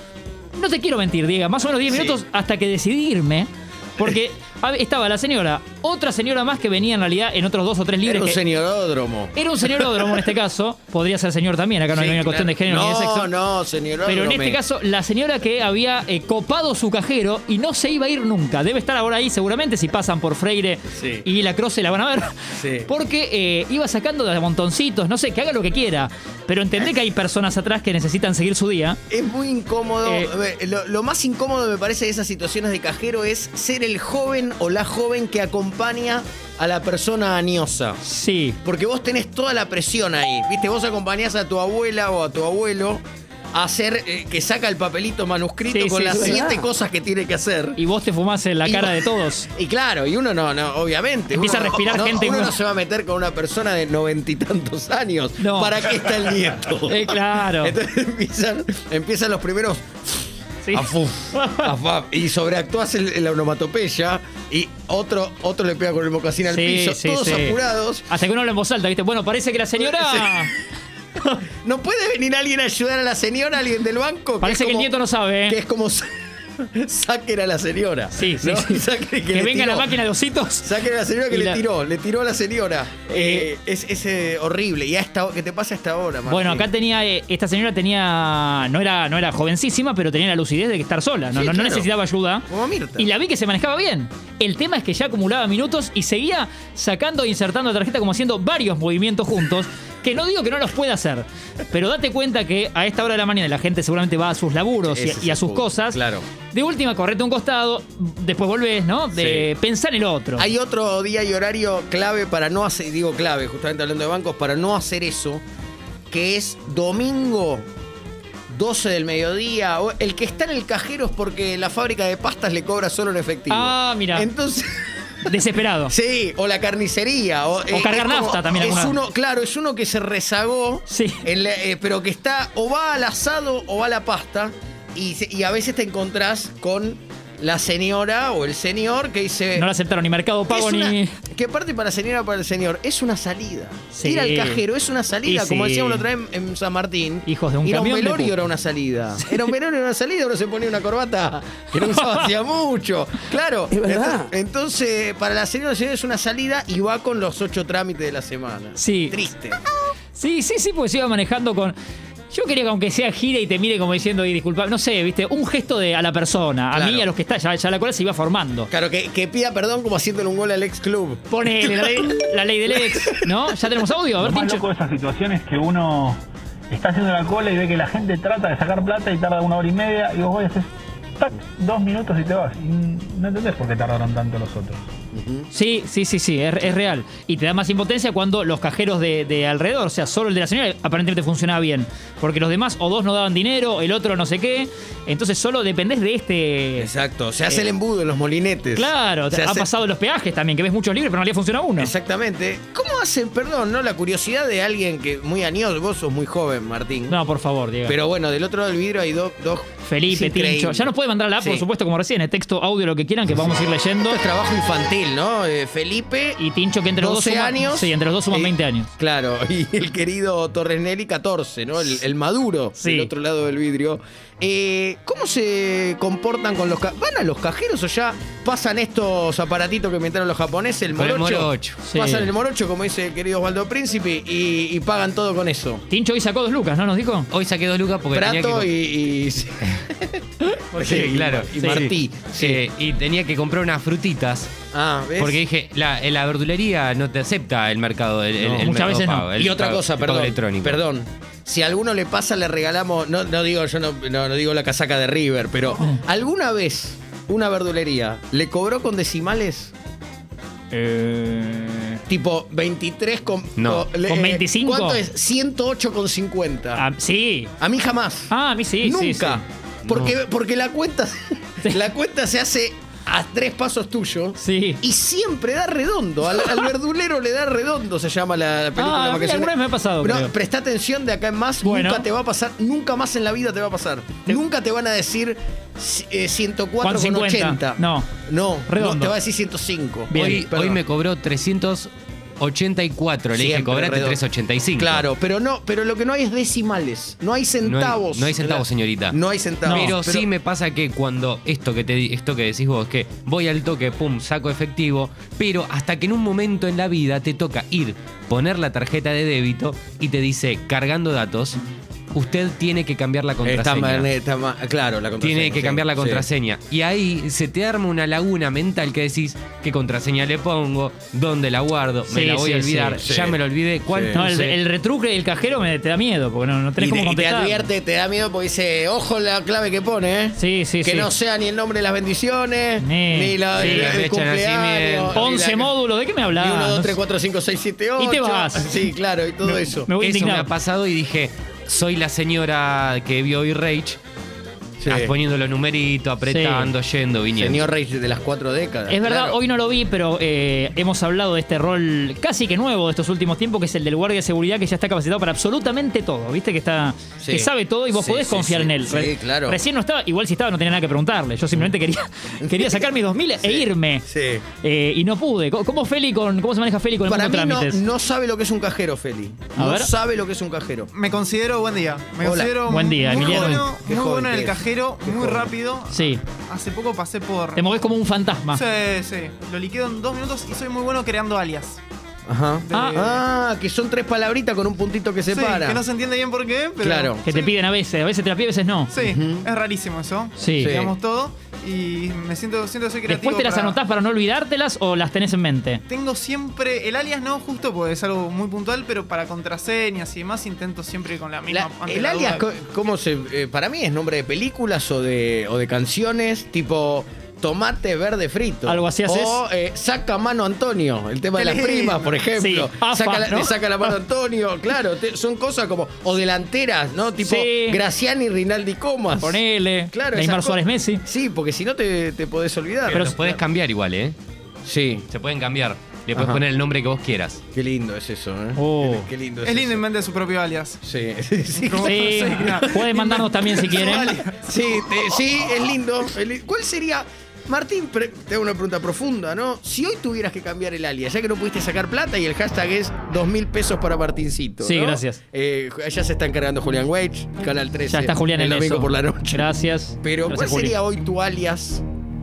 no te quiero mentir, Diego, más o menos 10 Sí. minutos hasta que decidirme. Porque a ver, estaba la señora, otra señora más que venía en realidad en otros dos o tres libres. Era un que- señoródromo. era un señoródromo en este caso. Podría ser señor también, acá no Sí, hay una claro. cuestión de género ni de sexo. No, no, señoródromo. Pero en este caso, la señora que había eh, copado su cajero y no se iba a ir nunca. Debe estar ahora ahí seguramente si pasan por Freire Sí. y la Croce la van a ver. Sí. Porque eh, iba sacando de montoncitos, no sé, que haga lo que quiera. Pero entendé que hay personas atrás que necesitan seguir su día. Es muy incómodo. Eh, A ver, lo, lo más incómodo me parece de esas situaciones de cajero es ser el joven o la joven que acompaña a la persona aniosa. Sí. Porque vos tenés toda la presión ahí. Viste, vos acompañás a tu abuela o a tu abuelo a hacer eh, que saca el papelito manuscrito Sí, con sí, las es siete cosas que tiene que hacer. Y vos te fumás en la Y cara vos- de todos. Y claro, y uno no, no, obviamente. Empieza Uno a respirar no- gente, Uno uno- no se va a meter con una persona de noventa y tantos años. No. ¿Para qué está el nieto? Este, Eh, claro. Entonces empiezan, empiezan los primeros Sí. Afuf, afaf. Y sobreactúas el, la onomatopeya y otro, otro le pega con el mocasín al Sí, piso, sí, todos sí. apurados. Hasta que uno habla en voz alta, ¿viste? Bueno, parece que la señora. ¿No puede venir alguien a ayudar a la señora, alguien del banco? Parece es que el como- nieto no sabe. ¿eh? Que es como sa- saquen a la señora. Sí, sí, ¿no? sí. Saquen Que le venga la tiró. máquina de ositos. Saquen a la señora que Y le la- tiró, le tiró a la señora. Eh, Eh, es es, eh, horrible. Y a esta, que te pasa a esta hora, Martín. Bueno, acá tenía. eh, Esta señora tenía. No era, no era jovencísima, pero tenía la lucidez de estar sola. No, Sí, no, no claro. necesitaba ayuda. Como Mirta. Y la vi que se manejaba bien. El tema es que ya acumulaba minutos y seguía sacando e insertando la tarjeta como haciendo varios movimientos juntos. Que no digo que no los pueda hacer, pero date cuenta que a esta hora de la mañana la gente seguramente va a sus laburos y, Ese es y a el sus punto, cosas. claro. De última, correte un costado, después volvés, ¿no? De pensar en el otro. Hay otro día y horario clave para no hacer, digo clave, justamente hablando de bancos, para no hacer eso, que es domingo 12 del mediodía. O- El que está en el cajero es porque la fábrica de pastas le cobra solo en efectivo. Ah, mira. Entonces. Desesperado. Sí, o la carnicería. O, eh, cargar es como- nafta también Es alguna vez. uno, claro, es uno que se rezagó, Sí. en la- eh, pero que está o va al asado o va a la pasta. Y, se- y a veces te encontrás con la señora o el señor que dice... No lo aceptaron ni Mercado Pago Es una- ni. Que aparte para la señora o para el señor, es una salida. Sí. Ir al cajero es una salida, Y como sí. decíamos la otra vez en, en San Martín. Hijos de un Ir a camión de un velorio puta. era una salida. Era un velorio, era una salida, uno se ponía una corbata que no usaba hacía mucho. Claro. Es verdad. Ento- Entonces, para la señora, la señora es una salida y va con los ocho trámites de la semana. Sí. Triste. Sí, sí, sí, porque se iba manejando con. Yo quería que aunque sea gira y te mire como diciendo, y disculpa, no sé, viste, un gesto de a la persona, a Claro. mí, a los que está, ya, ya la cola se iba formando. Claro, que, que pida perdón como haciéndole un gol al ex club. Pone la ley, la ley del ex, ¿no? Ya tenemos audio, a ver, Lo más Tincho. loco de esas situaciones que uno está haciendo la cola y ve que la gente trata de sacar plata y tarda una hora y media y vos voy a hacer dos minutos y te vas. Y no entendés por qué tardaron tanto los otros. Sí, sí, sí, sí, es, es real. Y te da más impotencia cuando los cajeros de, de alrededor, o sea, solo el de la señora aparentemente funcionaba bien. Porque los demás, o dos no daban dinero, el otro no sé qué. Entonces solo dependés de este. Exacto. Se hace el embudo en los molinetes. Claro, Se ha hace- pasado los peajes también, que ves muchos libres, pero en realidad funciona uno. Exactamente. ¿Cómo hacen, perdón, no? La curiosidad de alguien que muy añoso, vos sos muy joven, Martín. No, por favor, Diego. Pero bueno, del otro lado del vidrio hay dos. dos Felipe, es increíble. Tincho. Ya nos puede mandar la app, Sí. por supuesto, como recién, el texto, audio, lo que quieran, que vamos a ir leyendo. Esto es trabajo infantil, ¿no? Eh, Felipe. Y Tincho, que entre los dos 12 suman- años. Sí, entre los dos suman Eh, 20 años. Claro, y el querido Torres Nelly, 14, ¿no? El, el maduro Sí. del otro lado del vidrio. Eh, ¿Cómo se comportan con los ca- ¿Van a los cajeros o ya pasan estos aparatitos que inventaron los japoneses, el Con morocho? el morocho. Sí. Pasan el morocho, como dice el querido Osvaldo Príncipe, y, y pagan todo con eso. Tincho hoy sacó dos lucas, ¿no nos dijo? Hoy saqué dos lucas porque tenía Prato que... y, y- Porque- claro. y Sí. Martí. Eh, y tenía que comprar unas frutitas. Ah, ¿ves? Porque dije, la, en la verdulería no te acepta el mercado. El, No. el- el Muchas mercado veces no. pago, el y otra pago- cosa, el pago perdón. electrónico. Perdón. Si a alguno le pasa, le regalamos. No, no digo, yo no, no- no digo la casaca de River, pero Oh. ¿alguna vez una verdulería le cobró con decimales? Eh. Tipo 23 con. No. le- ¿Con eh, 25? ¿Cuánto es? 108 con 50. Ah, sí. A mí jamás. Ah, a mí sí. sí, Nunca. sí. Porque, porque la cuenta. Sí. La cuenta se hace a tres pasos tuyos. Sí. Y siempre da redondo. Al, al verdulero le da redondo, se llama la, la película. Ah, a mí vacaciones. alguna vez me ha pasado, Pero creo. presta atención de acá en más. Bueno. Nunca te va a pasar. Nunca más en la vida te va a pasar. Te- Nunca te van a decir eh, 104 ¿Cuánto? con 50. 80. No. No, Redondo. no, te va a decir 105. Bien. hoy, perdón. hoy me cobró 384. Le dije, Siempre cobrate redondo. 385. Claro, pero no, pero lo que no hay es decimales. No hay centavos. no hay centavos, señorita. No hay centavos. pero, sí me pasa que cuando esto que te di- esto que decís vos, que voy al toque, pum, saco efectivo, pero hasta que en un momento en la vida te toca ir, poner la tarjeta de débito y te dice, cargando datos, usted tiene que cambiar la Está contraseña. mal, está mal. Claro, la contraseña. Tiene que sí, cambiar la sí. contraseña. Y ahí se te arma una laguna mental que decís, ¿qué contraseña le pongo? ¿Dónde la guardo? ¿Me Sí, la voy a sí, olvidar? sí, ya sí. me la olvidé. ¿Cuál? Sí. No, el, puse? el retruque del cajero me, te da miedo, porque no, no tenés Y cómo te, y te contestar. advierte, te da miedo porque dice, ojo la clave que pone, ¿eh? Sí, sí, que sí. no sea ni el nombre de las bendiciones, Ni- ni, la, sí. el- La el fecha de cumpleaños. nacimiento. 11 módulos. módulos, ¿de qué me hablás? Y 1, 2, No 3, sé. 4, 5, 6, 7, 8. Y te vas. Sí, claro, y todo Me- eso. me voy Eso me indignado. ha pasado y dije, soy la señora que vio hoy Rage. Sí. Ah, poniendo los numeritos, apretando, yendo, viniendo. Señor Reyes de las cuatro décadas. Es verdad, claro. hoy no lo vi, pero eh, hemos hablado de este rol casi que nuevo de estos últimos tiempos, que es el del guardia de seguridad que ya está capacitado para absolutamente todo, ¿viste? Que está Sí. que sabe todo y vos Sí, podés sí, confiar sí. en él. Sí, claro. Recién no estaba, igual si estaba no tenía nada que preguntarle. Yo simplemente quería, quería sacar mis 2000 e irme. Sí. Eh, y no pude. ¿Cómo, cómo Feli con, ¿Cómo se maneja Feli con Para el mundo mí de no, trámites? no sabe lo que es un cajero, Feli. A no ver. sabe lo que es un cajero. Me considero, buen día. Me Hola. considero Buen día, muy Emiliano. bueno, Qué muy joven bueno en que el es. cajero, Qué muy joven. rápido. Sí. Hace poco pasé por. Te movés como un fantasma. Sí, sí. Lo liquido en dos minutos y soy muy bueno creando alias. Ajá. Ah. Ah, Ah, que son tres palabritas con un puntito que sí, separa. que no se entiende bien por qué, pero. Claro. Que te sí. piden a veces, a veces te la piden, a veces no. Sí, es rarísimo eso. Sí. Sí. Digamos todo. Y me siento, siento que soy creativo. Después te las para- anotás para no olvidártelas o las tenés en mente. Tengo siempre. El alias no, justo porque es algo muy puntual, pero para contraseñas y demás intento siempre ir con la La- misma. ante el la alias, duda. co- ¿cómo se.? eh, para mí es nombre de películas o de, o de canciones, tipo tomate verde frito. Algo así haces. O eh, saca mano Antonio, el tema de Qué las lindo. primas, por ejemplo. Sí, AFA, saca la, ¿no? Le saca la mano Antonio, claro. te- son cosas como. O delanteras, ¿no? Tipo Sí. Graciani, Rinaldi Comas. Ponele. Claro, Neymar esas Suárez co- Messi. Sí, porque si no te, te podés olvidar. Pero los podés cambiar igual, ¿eh? Sí, Se pueden cambiar. Le podés Ajá. poner el nombre que vos quieras. qué lindo es eso, ¿eh? Oh. Qué lindo es, Es lindo eso. inventar su propio alias. Sí, sí, sí. Sí, pueden mandarnos también si quieren. Sí, te- sí, es lindo. es li- ¿Cuál sería, Martín, pre- te hago una pregunta profunda, ¿no? Si hoy tuvieras que cambiar el alias, ya que no pudiste sacar plata y el hashtag es dos mil pesos para Martincito. Sí, ¿no? gracias. Eh, ya se está encargando Julián Wage, Canal 13. Ya está Julián el en domingo eso. por la noche. Gracias. Pero, ¿cuál Gracias, Juli. sería hoy tu alias?